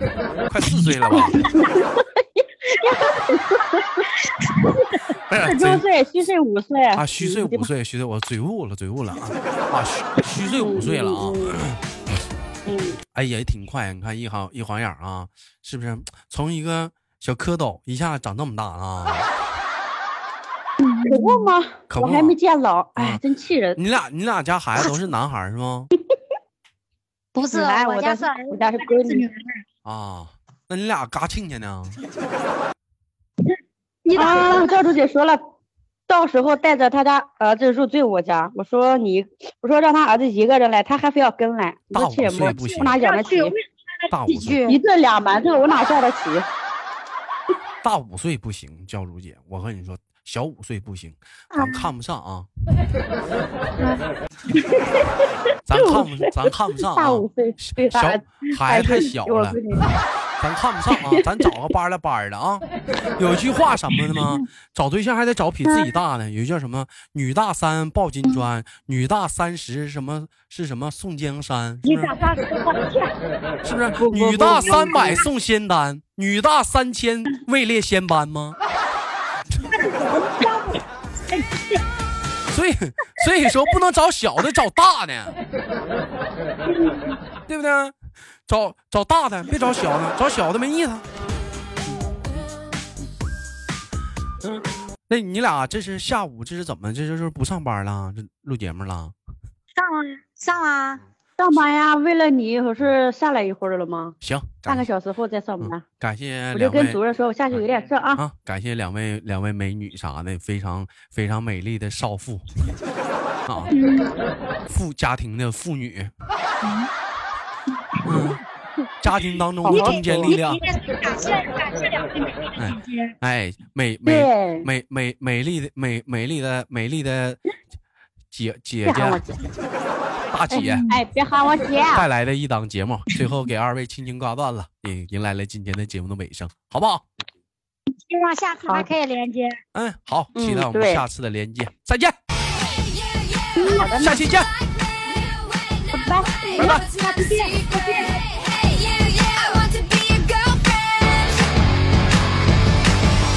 快四岁了吧？ 不是，四真周岁，虚岁五岁哎啊，虚岁五岁，虚岁，我嘴误了，嘴误了啊，啊，虚虚岁五岁了啊，嗯，哎呀，也挺快，你看一行一晃眼儿啊，是不是从一个小蝌蚪一下长那么大了啊？可不吗？可我不还嘛没见老，啊哎，真气人。你俩你俩家孩子都是男孩儿是吗？不是来我家家是是儿子，我家是闺是女女儿。啊，那你俩嘎亲家呢？你咋知道啊，的？教主姐说了，到时候带着他家儿子入赘我家。我说你，我说让他儿子一个人来，他还非要跟来，你大说五气人岁不不？行我哪养得起去？？我为什大么五自己岁，去？一顿俩馒头，我哪下得起？大五岁不行，教主姐，我和你说，小五岁不行，咱看不上啊，咱 看不咱看不上啊大，五岁对小他儿子孩子太儿小我了闺。女咱看不上啊，咱找个班儿的班儿的啊。有句话什么的吗？找对象还得找比自己大的。有句叫什么“女大三抱金砖，女大三十什么是什么送江山”，你是不咋上？我的天！是？是不是？女大三百送仙丹，女大三千位列仙班吗？所以，所以说不能找小的，找大的，对不对？找找大的，别找小的，找小的没意思。嗯，那你俩这是下午这是怎么？这就是不上班了，这录节目了？上啊上啊！上班呀，为了你，我是下来一会儿了吗？行，半感个谢小时后再上班嗯。感谢我就两跟主位任说，我下去有点事儿啊。啊，感谢两位两位美女啥的，非常非常美丽的少妇啊，妇家庭的妇女，嗯，家庭当中好的你好得中你坚力量你。得感谢感谢两位美丽的姐姐。哎，美美对，美美美丽的美美丽的美丽的姐姐别喊我姐姐，大姐哎，别喊我姐。带来的一档节目，最后给二位轻轻挂断了，也迎来了今天的节目的尾声，好不好？希望下次还可以连接。嗯，好，期待嗯我们对下次的连接，再见，好的，下期见。拜拜。 Hey, yeah, yeah, I want to be your girlfriend.